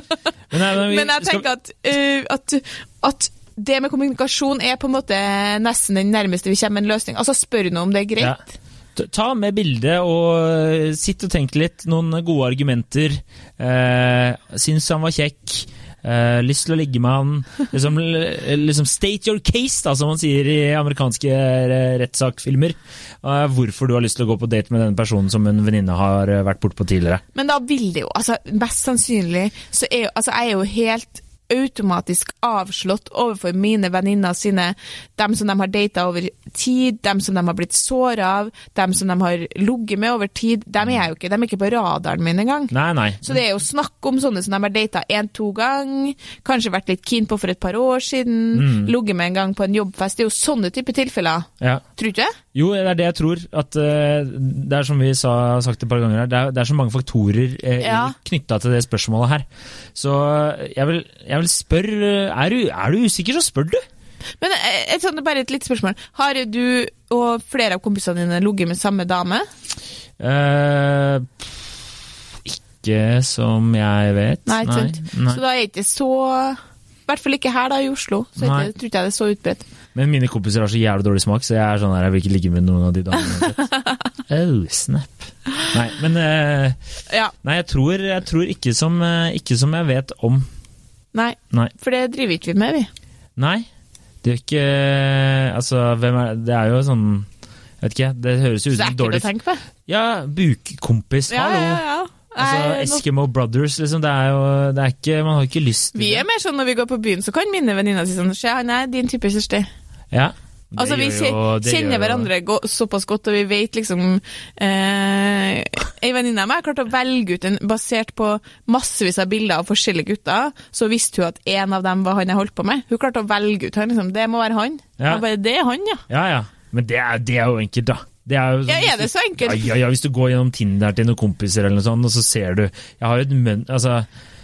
Men, nei, men vi, Men jeg tenker at, uh, at, at det med kommunikasjon er på en måte nesten den nærmeste vi kommer en løsning. Altså spør nå om det er greit. Ja. Ta- med bildet og eh, sitt og tenk litt. Noen gode argumenter. Eh, syns han var kjekk. eh, lyst til å ligge med han. Liksom, liksom state your case, da, som man sier i amerikanske eh, rettssakfilmer. Eh, hvorfor du har lyst til å gå på date med denne personen som en venninne har vært vært bortpå tidligere. Men da vil det jo, altså mest sannsynlig, så er jo, altså jeg er jo helt automatisk avslått overfor mine venninner sine, dem som de har data over tid, dem som de har blitt såra av, dem som de har ligget med over tid. Dem er jeg jo ikke, de er ikke på radaren min engang. Nei, nei. Så det er jo snakk om sånne som de har data én-to ganger, kanskje vært litt keen på for et par år siden, ligget med en gang på en jobbfest. Det er jo sånne type tilfeller. Ja. Tror du ikke? Jo, det er det jeg tror. At eh, Det er som vi sa, har sagt et par ganger her, det er, det er så mange faktorer uh, Ja. knytta til det spørsmålet her. Så jeg vil, jeg vil spørre er du, er du usikker, så spør du! Men eh, et sånt, bare et lite spørsmål. Har du og flere av kompisene dine ligget med samme dame? Uh, ikke som jeg vet. Nei, nei, nei. Så da er ikke så I hvert fall ikke her, da, i Oslo. Så er jeg ikke, tror ikke jeg det er så utbredt. Men mine kompiser har så jævlig dårlig smak, så jeg er sånn her, jeg vil ikke ligge med noen av de damene. oh, snap. Nei, men uh, Ja. Nei, jeg tror, jeg tror ikke, som, ikke som jeg vet om. Nei, Nei. for det driver ikke vi med, vi. Nei, det er ikke Altså, hvem er Det er jo sånn Jeg vet ikke, det høres jo ut Så ut det er som ekkelt dårlig å tenke på. Ja, bukkompis, Ja, hallo! ja, ja. Altså, Eskimo no... Brothers, liksom. Det er jo det er ikke, Man har ikke lyst til vi er mer sånn når vi går på byen, så kan mine venninner si sånn Se, han er din type Kjersti. Ja. Det Altså, vi jo- kjenner hverandre go såpass godt, og vi vet liksom eh, Ei venninne av meg har klart å velge ut en basert på massevis av bilder av forskjellige gutter, så visste hun at en av dem var han jeg holdt på med. Hun klarte å velge ut han, liksom. Det må være han. Ja. Bare, det er han, ja. Ja, ja. Men det er, det er jo enkelt, da. Det er, jo sånn, Ja, er det så enkelt? Ja, ja, ja, hvis du går gjennom Tinder til noen kompiser eller noe sånt, og så ser du Jeg har jo et mønn... Altså,